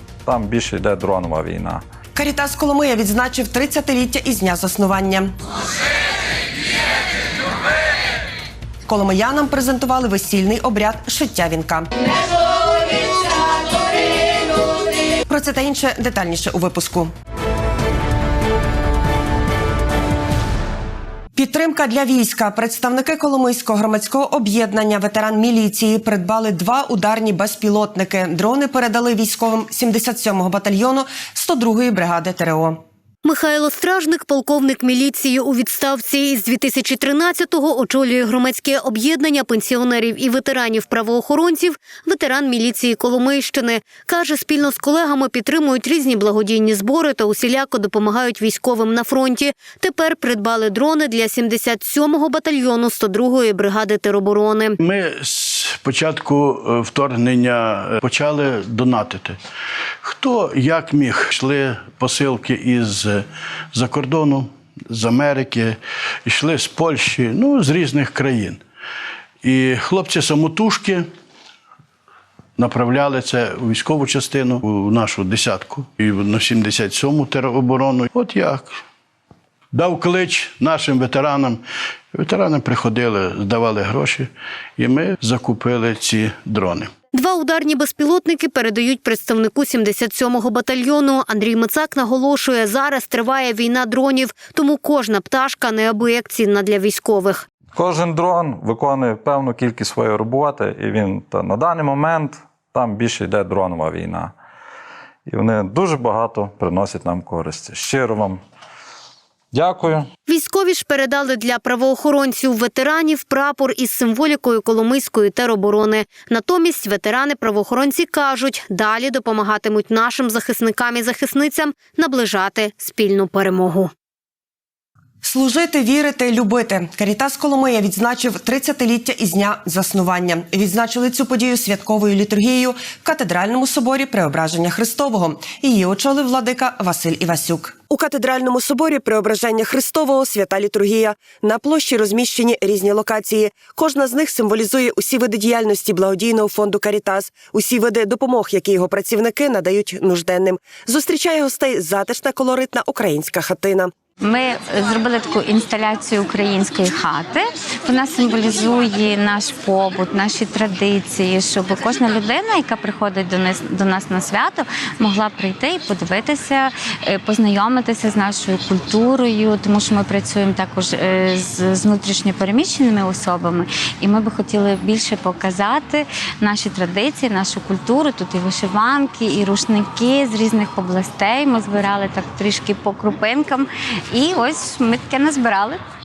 Там більше йде дронова війна. Карітас Коломия відзначив 30-ліття із дня заснування. Коломиянам презентували весільний обряд шиття вінка. Про це та інше детальніше у випуску. Підтримка для війська. Представники Коломийського громадського об'єднання ветеран міліції придбали два ударні безпілотники. Дрони передали військовим 77-го батальйону 102-ї бригади ТРО. Михайло Стражник, полковник міліції у відставці із 2013-го очолює громадське об'єднання пенсіонерів і ветеранів правоохоронців, ветеран міліції Коломийщини. Каже, спільно з колегами підтримують різні благодійні збори та усіляко допомагають військовим на фронті. Тепер придбали дрони для 77-го батальйону 102-ї бригади тероборони. Ми з початку е, вторгнення е, почали донатити. Хто як міг, йшли посилки із за кордону, з Америки, йшли з Польщі, ну, з різних країн. І хлопці самотужки направляли це у військову частину, у нашу десятку, і на 77-му тероборону. От як дав клич нашим ветеранам. Ветерани приходили, здавали гроші, і ми закупили ці дрони. Два ударні безпілотники передають представнику 77-го батальйону. Андрій Мицак наголошує, зараз триває війна дронів, тому кожна пташка неабияк цінна для військових. Кожен дрон виконує певну кількість своєї роботи, і він та на даний момент там більше йде дронова війна. І вони дуже багато приносять нам користі. Щиро вам дякую. Військові ж передали для правоохоронців ветеранів прапор із символікою Коломийської тероборони. Натомість ветерани-правоохоронці кажуть, далі допомагатимуть нашим захисникам і захисницям наближати спільну перемогу. Служити, вірити, любити. Карітас Коломия відзначив 30-ліття із дня заснування. Відзначили цю подію святковою літургією в катедральному соборі Преображення Христового. Її очолив владика Василь Івасюк. У катедральному соборі Преображення Христового свята літургія. На площі розміщені різні локації. Кожна з них символізує усі види діяльності благодійного фонду Карітас, усі види допомог, які його працівники надають нужденним. Зустрічає гостей затишна колоритна українська хатина. Ми зробили таку інсталяцію української хати. Вона символізує наш побут, наші традиції, щоб кожна людина, яка приходить до нас до нас на свято, могла прийти і подивитися, е, познайомитися з нашою культурою, тому що ми працюємо також е, з, з внутрішньопереміщеними особами, і ми би хотіли більше показати наші традиції, нашу культуру. Тут і вишиванки, і рушники з різних областей. Ми збирали так трішки по крупинкам. І ось ми таке назбирали.